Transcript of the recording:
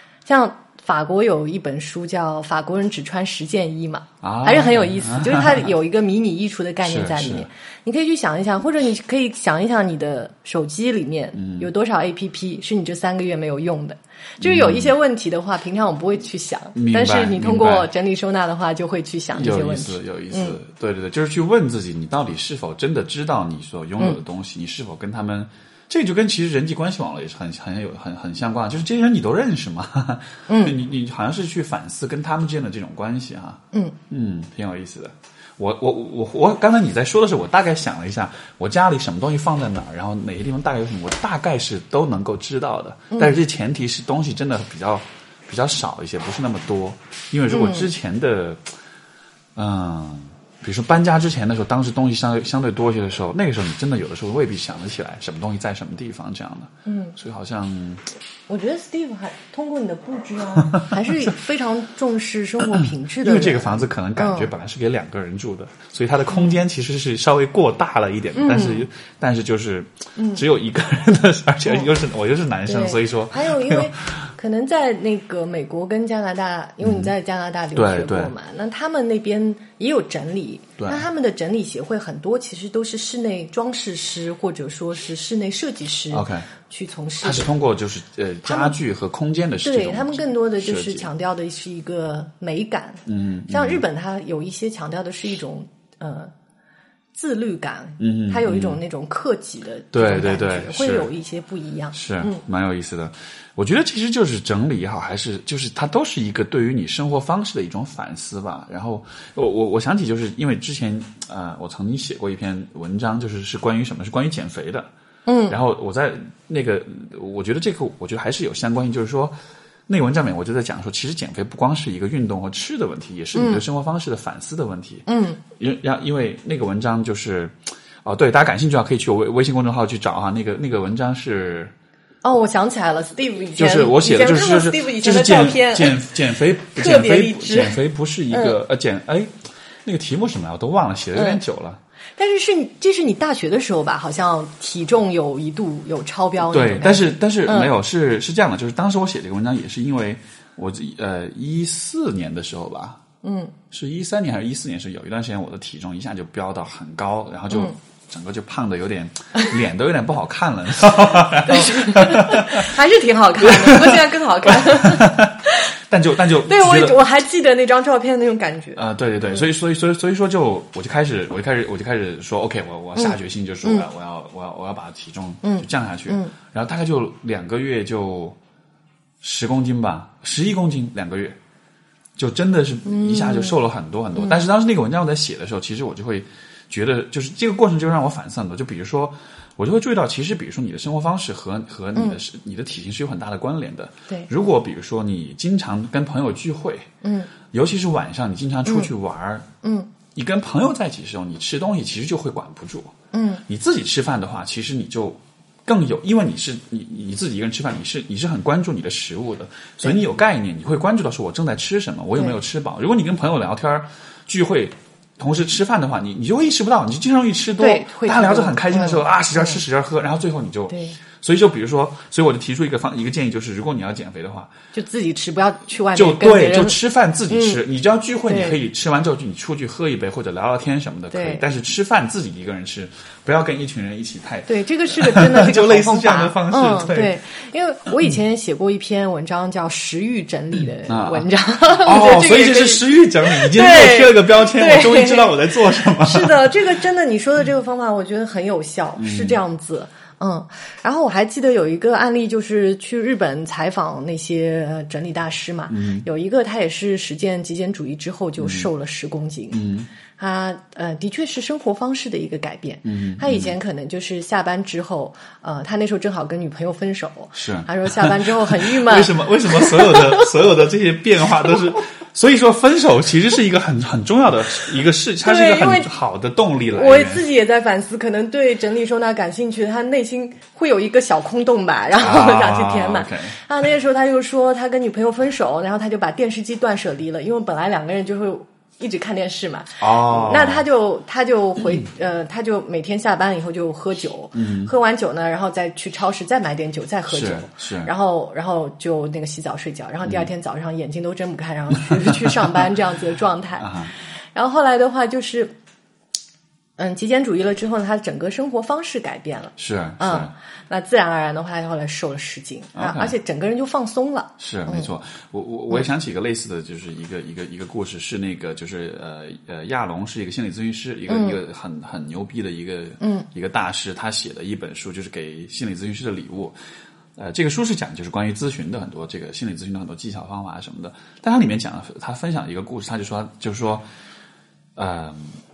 像法国有一本书叫《法国人只穿十件衣》嘛，啊还是很有意思，就是它有一个迷你衣橱的概念在里面。你可以去想一想，或者你可以想一想你的手机里面嗯有多少 APP 是你这三个月没有用的。就是有一些问题的话，平常我们不会去想但是你通过整理收纳的话，就会去想这些问题。有意思，有意思。对对对，就是去问自己，你到底是否真的知道你所拥有的东西？你是否跟他们？这就跟其实人际关系网络也是很很有很很相关，就是这些人你都认识吗？嗯，你你好像是去反思跟他们之间的这种关系哈。嗯嗯，挺有意思的。我我我我刚才你在说的时候，我大概想了一下，我家里什么东西放在哪儿，然后哪些地方大概有什么，我大概是都能够知道的。但是这前提是东西真的比较比较少一些，不是那么多。因为如果之前的，嗯，比如说搬家之前的时候，当时东西相对相对多一些的时候，那个时候你真的有的时候未必想得起来什么东西在什么地方这样的。嗯，所以好像我觉得 Steve 还通过你的布置啊，还是非常重视生活品质的。因为这个房子可能感觉嗯。本来是给两个人住的，所以它的空间其实是稍微过大了一点的，但是但是就是只有一个人的，而且又是我又是男生，所以说还有因为 可能在那个美国跟加拿大，因为你在加拿大留学过嘛，那他们那边也有整理，那他们的整理协会很多其实都是室内装饰师或者说是室内设计师 OK 去从事它是。通过就是呃家具和空间的这种对他们更多的就是强调的是一个美感，嗯，像日本它有一些强调的是一种呃自律感，嗯它有一种那种克己的对对对会有一些不一样。是蛮有意思的。我觉得其实就是整理也好，还是就是它都是一个对于你生活方式的一种反思吧。然后我我我想起就是因为之前呃我曾经写过一篇文章，就是是关于什么是关于减肥的。嗯，然后我在那个我觉得这个我觉得还是有相关性，就是说。那个文章里面我就在讲说，其实减肥不光是一个运动和吃的问题，也是你对生活方式的反思的问题。嗯，因因因为那个文章就是，哦，对，大家感兴趣的话可以去我微微信公众号去找哈。那个那个文章是哦，我想起来了，Steve 以前就是我写的，就是就是 Steve 以前的就是减照片，减减肥 特减肥减肥不是一个呃减哎那个题目什么呀？我都忘了，写的有点久了。但是是你这是你大学的时候吧？好像体重有一度有超标对，但是但是嗯没有，是是这样的，就是当时我写这个文章也是因为我呃一四年的时候吧，嗯，是一三年还是一四年是有一段时间我的体重一下就飙到很高，然后就。嗯整个就胖的有点，脸都有点不好看了，还是挺好看的，不过现在更好看。但就但就对我我还记得那张照片的那种感觉。啊、对对对，所以所以所以所以说就我就开始我就开始我就开始说，OK，我我下决心就是我要、我要我要我要把体重就降下去，然后大概就两个月就十公斤吧，十一公斤两个月，就真的是一下就瘦了很多很多。但是当时那个文章我在写的时候，其实我就会觉得，就是这个过程就让我反思很多。就比如说，我就会注意到，其实比如说你的生活方式和和你的、你的体型是有很大的关联的。对。如果比如说你经常跟朋友聚会，嗯，尤其是晚上你经常出去玩儿，嗯，你跟朋友在一起的时候，你吃东西其实就会管不住，嗯，你自己吃饭的话，其实你就更有，因为你是你你自己一个人吃饭，你是你是很关注你的食物的，所以你有概念，你会关注到说我正在吃什么，我有没有吃饱。如果你跟朋友聊天儿聚会。同时吃饭的话，你你就意识不到，你就经常容易吃多大家聊着很开心的时候、嗯。啊，使劲吃使劲喝，然后最后你就对，所以就比如说，所以我就提出一个方一个建议，就是如果你要减肥的话，就自己吃，不要去外面就对，就吃饭自己吃。你只要聚会，你可以吃完之后，就你出去喝一杯或者聊聊天什么的可以对。但是吃饭自己一个人吃，不要跟一群人一起太。对，这个是个真的是 就类似这样的方式嗯，对对，因为我以前写过一篇文章叫“食欲整理”的啊文章，哦所以这是食欲整理，你今天对给我贴了个标签，我终于知道我在做什么。是的，这个真的，你说的这个方法，我觉得很有效，嗯是这样子。嗯，然后我还记得有一个案例，就是去日本采访那些呃整理大师嘛，嗯有一个他也是实践极简主义之后就瘦了十公斤，嗯，他呃的确是生活方式的一个改变，嗯，他以前可能就是下班之后，呃，他那时候正好跟女朋友分手，是他说下班之后很郁闷，为什么？为什么所有的所有的这些变化都是？所以说，分手其实是一个很很重要的一个事，它是一个好的动力来我。自己也在反思，可能对整理收纳感兴趣，他内心会有一个小空洞吧，然后啊想去填满。啊，那个时候他就说他跟女朋友分手，然后他就把电视机断舍离了，因为本来两个人就会一直看电视嘛。哦，那他就他就回呃，他就每天下班以后就喝酒，喝完酒呢，然后再去超市再买点酒，再喝酒，嗯是是。然后然后就那个洗澡睡觉，然后第二天早上眼睛都睁不开，然后去 去上班这样子的状态。啊然后后来的话就是，嗯，极简主义了之后呢，他整个生活方式改变了，是是。嗯，那自然而然的话，他后来瘦了十斤而且整个人就放松了。是没错，我我我也想起一个类似的，就是一个一个一个故事，是那个就是呃呃亚龙是一个心理咨询师，一个、一个很很牛逼的一个嗯。一个大师，他写的一本书就是给心理咨询师的礼物。呃，这个书是讲就是关于咨询的很多这个心理咨询的很多技巧方法什么的，但它里面讲了他分享了一个故事，他就说就是说，呃，